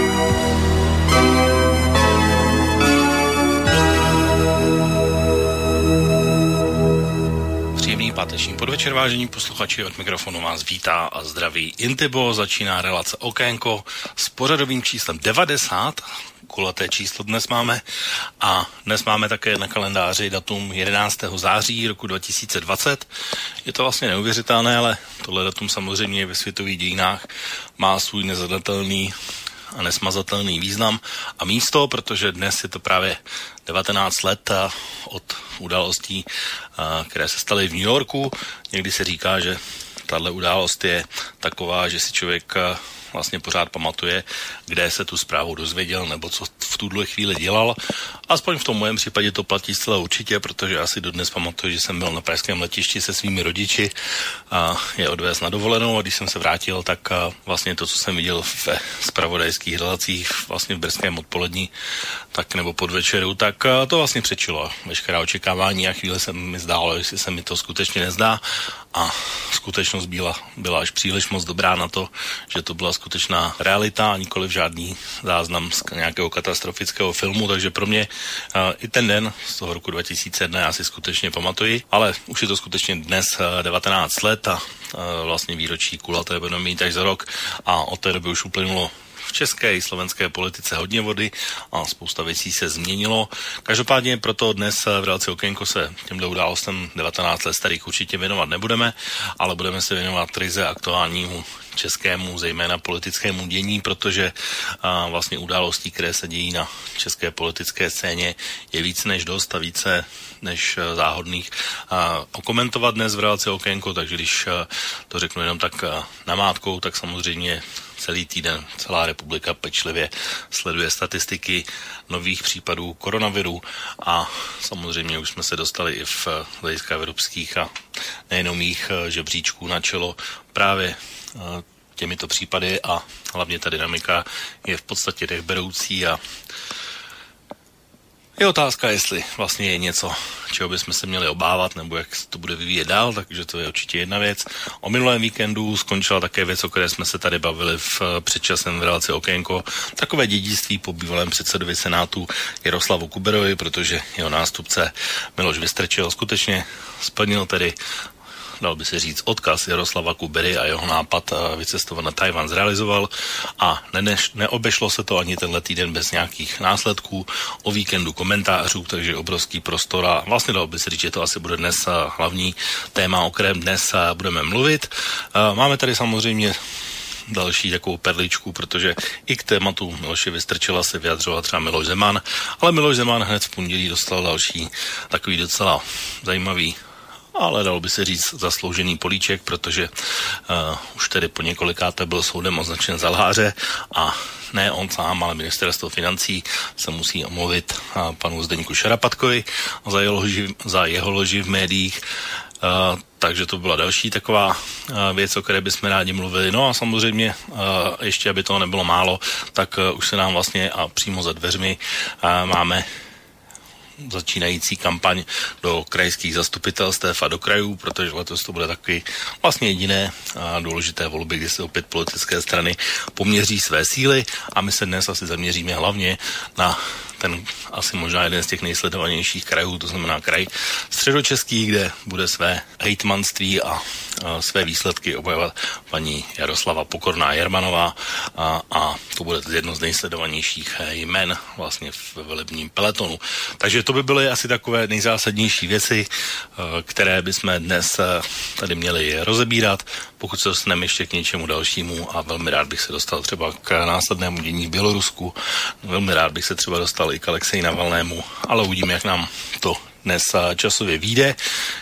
Páteční podvečer, vážení posluchači, od mikrofonu vás vítá a zdraví Intibo, začíná relace Okénko s pořadovým číslem 90, kulaté číslo dnes máme a dnes máme také na kalendáři datum 11. září roku 2020. Je to vlastně neuvěřitelné, ale tohle datum samozřejmě ve světových dějinách má svůj nezadatelný a nesmazatelný význam a místo, protože dnes je to právě 19 let od událostí, které se staly v New Yorku. Někdy se říká, že tahle událost je taková, že si člověk vlastně pořád pamatuje, kde se tu zprávu dozvěděl nebo co v tuhle chvíli dělal. Aspoň v tom mojem případě to platí zcela určitě, protože já si dodnes pamatuju, že jsem byl na pražském letišti se svými rodiči a je odvést na dovolenou a když jsem se vrátil, tak vlastně to, co jsem viděl v spravodajských relacích vlastně v brzkém odpolední, tak nebo podvečeru, tak to vlastně přečilo veškerá očekávání a chvíli se mi zdálo, jestli se mi to skutečně nezdá a skutečnost byla, byla až příliš moc dobrá na to, že to byla skutečná realita a nikoli žádný záznam z nějakého katastrofického filmu, takže pro mě uh, i ten den z toho roku 2001 já si skutečně pamatuji, ale už je to skutečně dnes uh, 19 let a uh, vlastně výročí kulaté budeme mít až za rok. A od té doby už uplynulo v české i slovenské politice hodně vody a spousta věcí se změnilo. Každopádně proto dnes v relaci Okénko se těmto událostem 19 let starých určitě věnovat nebudeme, ale budeme se věnovat ryze aktuálnímu českému, zejména politickému dění, protože a, vlastně událostí, které se dějí na české politické scéně, je víc než dost a více než a, záhodných a, okomentovat dnes v relaci Okénko, takže když a, to řeknu jenom tak a, namátkou, tak samozřejmě celý týden celá republika pečlivě sleduje statistiky nových případů koronaviru a samozřejmě už jsme se dostali i v hlediska evropských a nejenom jich žebříčků na čelo právě těmito případy a hlavně ta dynamika je v podstatě dechberoucí a je otázka, jestli vlastně je něco, čeho bychom se měli obávat, nebo jak se to bude vyvíjet dál, takže to je určitě jedna věc. O minulém víkendu skončila také věc, o které jsme se tady bavili v předčasném v relaci Okénko, takové dědictví po bývalém předsedovi Senátu Jaroslavu Kuberovi, protože jeho nástupce Miloš Vystrčil skutečně splnil tedy dal by se říct, odkaz Jaroslava Kubery a jeho nápad vycestovat na Tajvan zrealizoval a ne, neobešlo se to ani tenhle týden bez nějakých následků o víkendu komentářů, takže obrovský prostor a vlastně dal by se říct, že to asi bude dnes hlavní téma, o kterém dnes budeme mluvit. Máme tady samozřejmě další takovou perličku, protože i k tématu Miloše Vystrčila se vyjadřoval třeba Miloš Zeman, ale Miloš Zeman hned v pondělí dostal další takový docela zajímavý ale dalo by se říct zasloužený políček, protože uh, už tedy po několikáté byl soudem označen za lháře a ne on sám, ale ministerstvo financí se musí omluvit uh, panu Zdeňku Šarapatkovi za jeho loži, za jeho loži v médiích. Uh, takže to byla další taková uh, věc, o které bychom rádi mluvili. No a samozřejmě, uh, ještě aby toho nebylo málo, tak uh, už se nám vlastně a přímo za dveřmi uh, máme začínající kampaň do krajských zastupitelstev a do krajů, protože letos to bude takový vlastně jediné a důležité volby, kdy se opět politické strany poměří své síly. A my se dnes asi zaměříme hlavně na ten asi možná jeden z těch nejsledovanějších krajů, to znamená kraj středočeský, kde bude své hejtmanství a své výsledky obhajovat paní Jaroslava Pokorná Jermanová a, a to bude jedno z nejsledovanějších jmen vlastně v volebním peletonu. Takže to by byly asi takové nejzásadnější věci, které bychom dnes tady měli rozebírat. Pokud se dostaneme ještě k něčemu dalšímu a velmi rád bych se dostal třeba k následnému dění v Bělorusku, velmi rád bych se třeba dostal i k Alexeji Navalnému, ale uvidíme, jak nám to dnes časově vyjde.